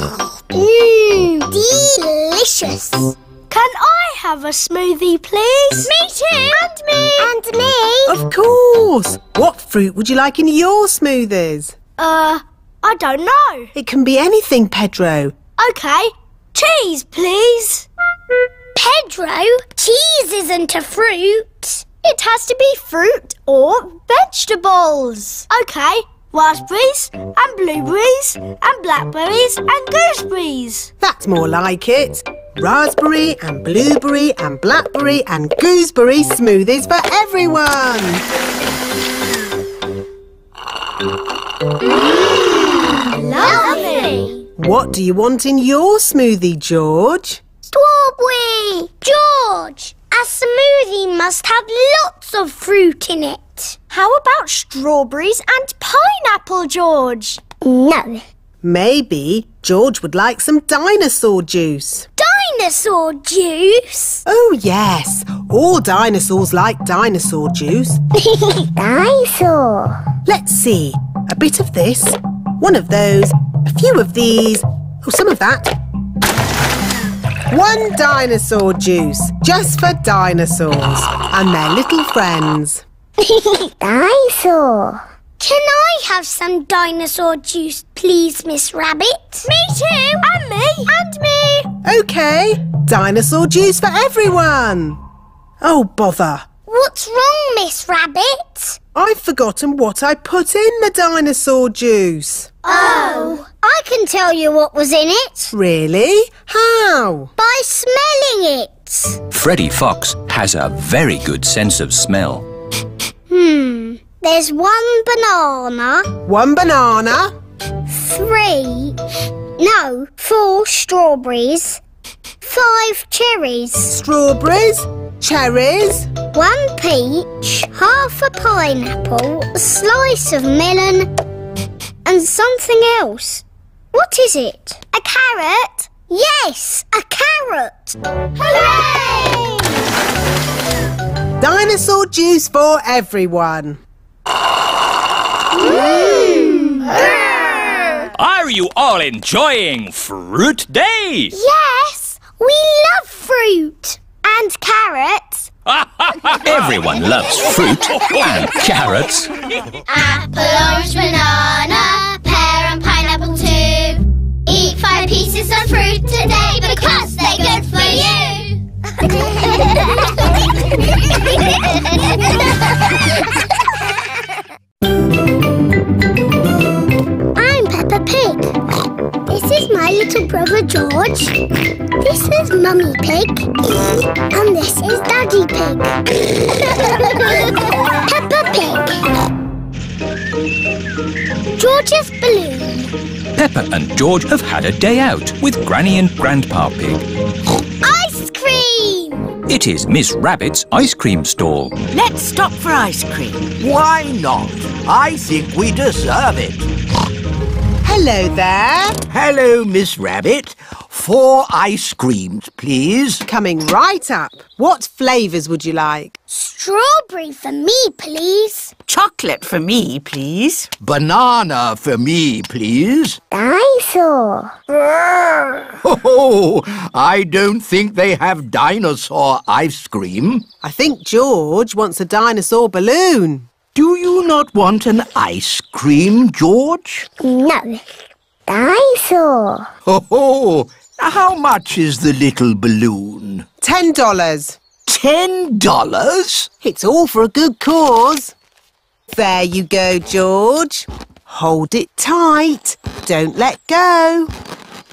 Mmm, delicious. Can I have a smoothie, please? Me too. And me. And me. Of course. What fruit would you like in your smoothies? Uh, I don't know. It can be anything, Pedro. Okay, cheese, please. Pedro, cheese isn't a fruit. It has to be fruit or vegetables. Okay, raspberries and blueberries and blackberries and gooseberries. That's more like it. Raspberry and blueberry and blackberry and gooseberry smoothies for everyone. Lovely. What do you want in your smoothie, George? Strawberry. George, a smoothie must have lots of fruit in it. How about strawberries and pineapple, George? No. Maybe George would like some dinosaur juice. Dinosaur juice? Oh, yes. All dinosaurs like dinosaur juice. Dinosaur. Let's see. A bit of this, one of those, a few of these, oh, some of that. One dinosaur juice, just for dinosaurs and their little friends. Dinosaur. Can I have some dinosaur juice, please, Miss Rabbit? Me too. And me. And me. Okay, dinosaur juice for everyone. Oh, bother. What's wrong, Miss Rabbit? I've forgotten what I put in the dinosaur juice. Oh, I can tell you what was in it. Really? How? By smelling it. Freddy Fox has a very good sense of smell. Hmm. There's one banana. One banana. Three. No, four strawberries. Five cherries. Strawberries. Cherries. One peach. Half a pineapple. A slice of melon. And something else. What is it? A carrot? Yes, a carrot. Hooray! Dinosaur juice for everyone. Are you all enjoying Fruit Day? Yes, we love fruit and carrots. Everyone loves fruit and carrots. Apple, orange, banana, of fruit today because they're good for you. I'm Peppa Pig. This is my little brother George. This is Mummy Pig. And this is Daddy Pig. Peppa Pig. George's balloon. Peppa and George have had a day out with Granny and Grandpa Pig. Ice cream! It is Miss Rabbit's ice cream stall. Let's stop for ice cream. Why not? I think we deserve it. Hello there. Hello, Miss Rabbit. Four ice creams, please. Coming right up. What flavours would you like? Strawberry for me, please. Chocolate for me, please. Banana for me, please. Dinosaur. Oh, I don't think they have dinosaur ice cream. I think George wants a dinosaur balloon. Do you not want an ice cream, George? No. Dinosaur. Ho ho! How much is the little balloon? Ten dollars. Ten dollars? It's all for a good cause. There you go, George. Hold it tight. Don't let go.